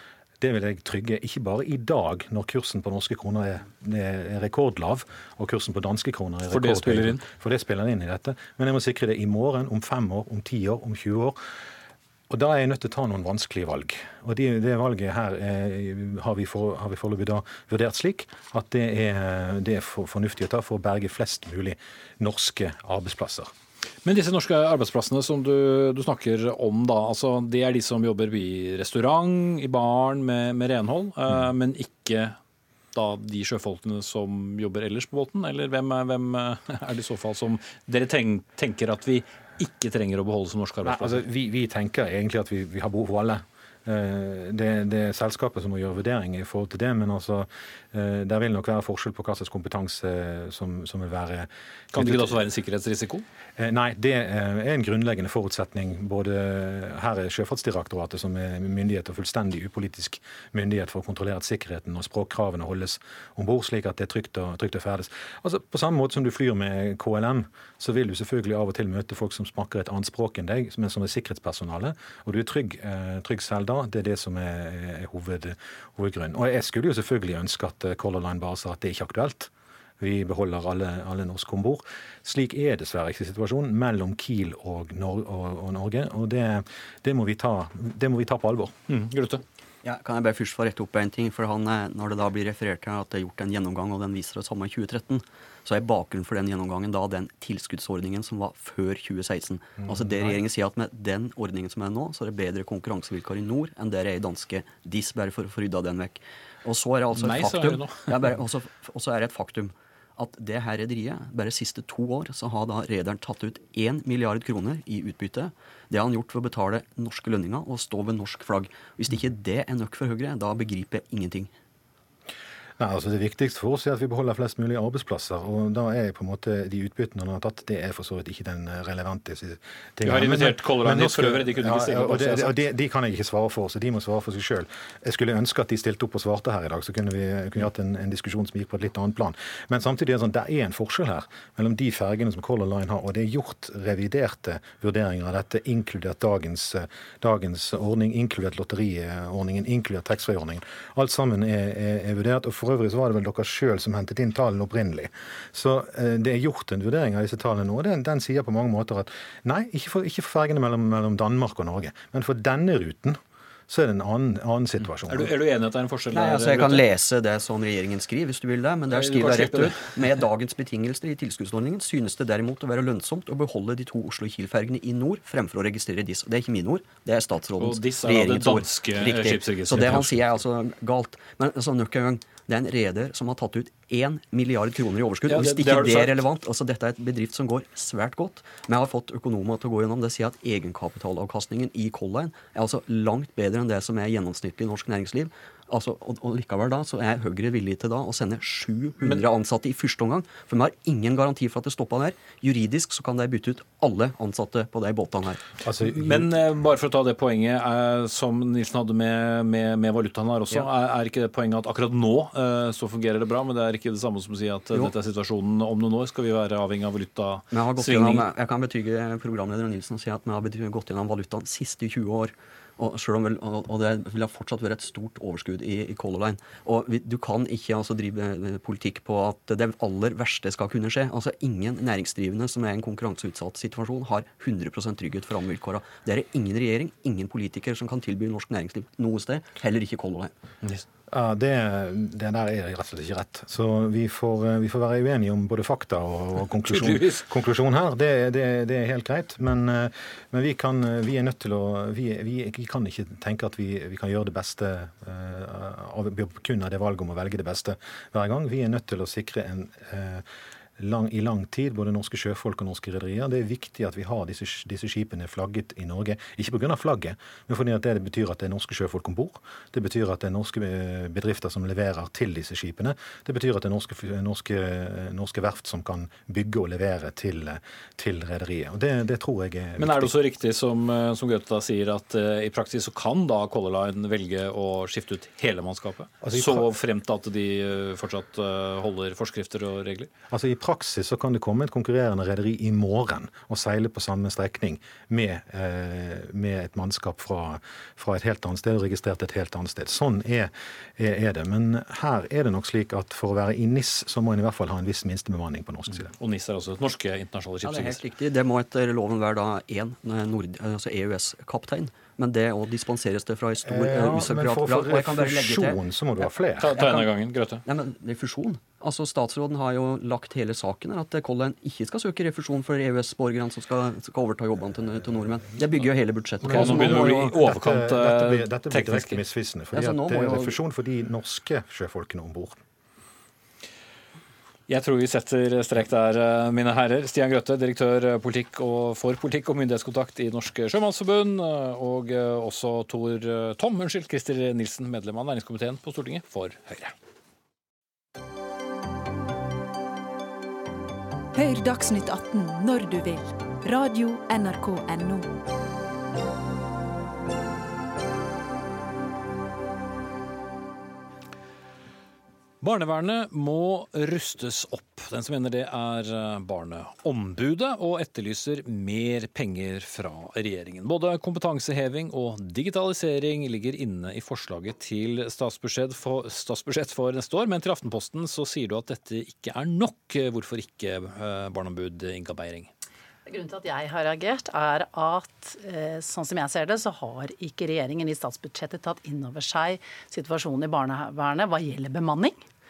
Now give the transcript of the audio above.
Det vil jeg trygge ikke bare i dag, når kursen på norske kroner er, er rekordlav, og kursen på danske kroner er rekordhøy. For det spiller inn? For det spiller inn i dette. Men jeg må sikre det i morgen, om fem år, om ti år, om 20 år. Og Da er jeg nødt til å ta noen vanskelige valg. Og de, Det valget her eh, har vi, for, har vi foreløpig da vurdert slik at det er, det er for, fornuftig å ta for å berge flest mulig norske arbeidsplasser. Men disse norske arbeidsplassene som du, du snakker om, da, altså, det er de som jobber i restaurant, i baren, med, med renhold, mm. uh, men ikke da de sjøfolkene som jobber ellers på båten? Eller hvem, hvem er det i så fall som dere tenker at vi ikke trenger å beholde som norske arbeidsplasser? Altså, vi, vi, tenker egentlig at vi, vi har behov for alle. Eh, det, det, er selskapet som må gjøre vurderinger i forhold til det, men altså, eh, der vil nok være forskjell på hva slags kompetanse som, som vil være Kan det ikke også være en sikkerhetsrisiko? Eh, nei, det er en grunnleggende forutsetning. Både her er Sjøfartsdirektoratet som er myndighet og fullstendig upolitisk myndighet for å kontrollere at sikkerheten og språkkravene holdes om bord, slik at det er trygt å, trygt å ferdes. Altså, på samme måte som du flyr med KLM, så vil du selvfølgelig av og til møte folk som snakker et annet språk enn deg, men som er sikkerhetspersonale, og du er trygg, trygg selv da. Det er det som er, er hoved, hovedgrunnen. Og jeg skulle jo selvfølgelig ønske at Color Line bare sa at det er ikke aktuelt. Vi beholder alle, alle norske om bord. Slik er dessverre ikke situasjonen mellom Kiel og, Nor og, og Norge. Og det, det, må ta, det, må vi ta, på alvor. Mm, Grutte? Ja, kan jeg bare først få rette opp en ting? for han, Når det da blir referert til at det er gjort en gjennomgang, og den viser det samme i 2013, så er bakgrunnen for den gjennomgangen da den tilskuddsordningen som var før 2016. Mm, altså det Regjeringen sier at med den ordningen som er nå, så er det bedre konkurransevilkår i nord enn det er i danske DIS, bare for å få rydda den vekk. Og så er det altså et faktum, ja, bare, også, også er det et faktum at det her rederiet, bare de siste to år, så har da rederen tatt ut 1 milliard kroner i utbytte. Det har han gjort for å betale norske lønninger og stå ved norsk flagg. Hvis ikke det er nok for Høyre, da begriper jeg ingenting. Nei, altså Det viktigste for oss er at vi beholder flest mulig arbeidsplasser. og Da er på en måte de utbyttene han har tatt, det er for så vidt ikke den eh, relevante tingen. Vi har invitert Color Line for øvrig, de kunne ikke stille opp. Det, og de, de, kan jeg ikke svare for, så de må svare for seg sjøl. Jeg skulle ønske at de stilte opp og svarte her i dag, så kunne vi kunne hatt en, en, diskusjon som gikk på et litt annet plan. Men samtidig er det sånn, det er en forskjell her mellom de fergene som Color Line har, og det er gjort reviderte vurderinger av dette, inkludert dagens, dagens ordning, inkludert lotteriordningen, inkludert taxfree-ordningen. Alt sammen er, er, er vurdert. og for for øvrig så var det vel dere sjøl som hentet inn tallene opprinnelig. Så eh, det er gjort en vurdering av disse tallene nå. Den, den sier på mange måter at nei, ikke for, ikke for fergene mellom, mellom Danmark og Norge, men for denne ruten så er det en annen, annen situasjon. Er du, er du, enig at det er en forskjell? Nei, altså Jeg kan lese det som regjeringen skriver, hvis du vil det. Men der skriver jeg rett ut. Med dagens betingelser i tilskuddsordningen synes det derimot å være lønnsomt å beholde de to Oslo-Kiel-fergene i nord fremfor å registrere DIS. Det er ikke mine ord, det er statsrådens, regjeringens ord. Riktig. Så det han sier er altså galt. Men altså, nok en gang, det er en reder som har tatt ut 1 milliard kroner i overskudd. Ja, det, hvis ikke det, det, er relevant altså Dette er et bedrift som går svært godt. Men jeg har fått økonomer til å gå gjennom det. og si at egenkapitalavkastningen i Color Line er altså langt bedre enn det som er gjennomsnittlig i norsk næringsliv. Altså, og, og likevel da, så er Høyre villig til da å sende 700 ansatte i første omgang. For vi har ingen garanti for at det stopper der. Juridisk så kan de bytte ut alle ansatte på de båtene her. Altså, Men eh, bare for å ta det poenget eh, som Nilsen hadde med, med, med valutaen her også, Ja. er, er ikke det poenget at akkurat nå eh, så fungerer det bra, men det er ikke det samme som å si at eh, Jo. dette er situasjonen om noen år? Skal vi være avhengig av Vi har valutasvingning? jeg kan betyge programleder Nilsen og si at vi har gått gjennom valutaen siste 20 år. Og, vel, og det vil fortsatt være et stort overskudd i, i Color Line. Og vi, du kan ikke altså, drive eh, politikk på at det aller verste skal kunne skje. Altså Ingen næringsdrivende som er i en konkurranseutsatt situasjon, har 100 trygghet for rammevilkårene. Det er det ingen regjering, ingen politiker som kan tilby norsk næringsliv noe sted. Heller ikke Color Line. Ja, det, det der er rett og slett ikke rett. Så vi får, eh, vi får være uenige om både fakta og, og konklusjon, konklusjon her. Det, det, det er helt greit. Men, eh, men vi, kan, vi er nødt til å Vi, vi, kan ikke tenke at vi, vi kan gjøre det beste uh, av kun av det valget om å velge det beste hver gang. Vi er nødt til å sikre en eh, lang, i lang tid, både norske sjøfolk og norske rederier. Det er viktig at vi har disse, disse skipene flagget i Norge. Ikke pga. flagget, men fordi at det betyr at det er norske sjøfolk om bord. Det betyr at det er norske eh, bedrifter som leverer til disse skipene. Det betyr at det er norske, norske, norske verft som kan bygge og levere til, til rederiet. Og det, det tror jeg er viktig. Men er det så også riktig som, eh, som Gaute sier, at uh, i praksis så kan da Color Line velge å skifte ut hele mannskapet? Altså, så fremt at de fortsatt uh, holder forskrifter og regler? Altså I praksis så kan det komme et konkurrerende rederi i morgen og seile på samme strekning med, eh, med et mannskap fra, fra et helt annet sted og registrert et helt annet sted. Sånn er, er, er det. Men her er det nok slik at for å være i NIS, så må en i hvert fall ha en viss minstebemanning på norsk side. Og NIS er også et norske internasjonale Ja, det er helt riktig. Det må etter loven være da én nord- altså EØS-kaptein. Men det òg dispenseres det fra i stor Eh, eh, ja, usikkerhet. men for, for til- refusjon så må du ha flere. Ta, ta en av gangen, Grøthe. Nei, men Refusjon? Altså Statsråden har jo lagt hele saken her, at Color ikke skal søke refusjon for EØS-borgerne som skal, skal overta jobbene til, til nordmenn. Det bygger jo hele budsjettet Okay, nå begynner det å bli overkant dette, dette, blir, eh, blir direkte misvisende. fordi Ja, at det er refusjon for de norske sjøfolkene om bord. Jeg tror vi setter strek der, eh, mine herrer. Stian Grøtte, direktør eh, politikk og for politikk og myndighetskontakt i Norsk Sjømannsforbund. eh, Og også Tor Tom, unnskyld, Christer Nilsen, medlem av næringskomiteen på Stortinget for Høyre. Hør Dagsnytt 18 når du vil. Radio NRK NO. Barnevernet må rustes opp. Den som mener det er eh, Barneombudet, og etterlyser mer penger fra regjeringen. Både kompetanseheving og digitalisering ligger inne i forslaget til statsbudsjett for, statsbudsjett for neste år, men til Aftenposten så sier du at dette ikke er nok. Hvorfor ikke, eh, barneombud Inga Beiring? Grunnen til at jeg har reagert, er at eh, sånn som jeg ser det, så har ikke regjeringen i statsbudsjettet tatt inn over seg situasjonen i barnevernet hva gjelder bemanning.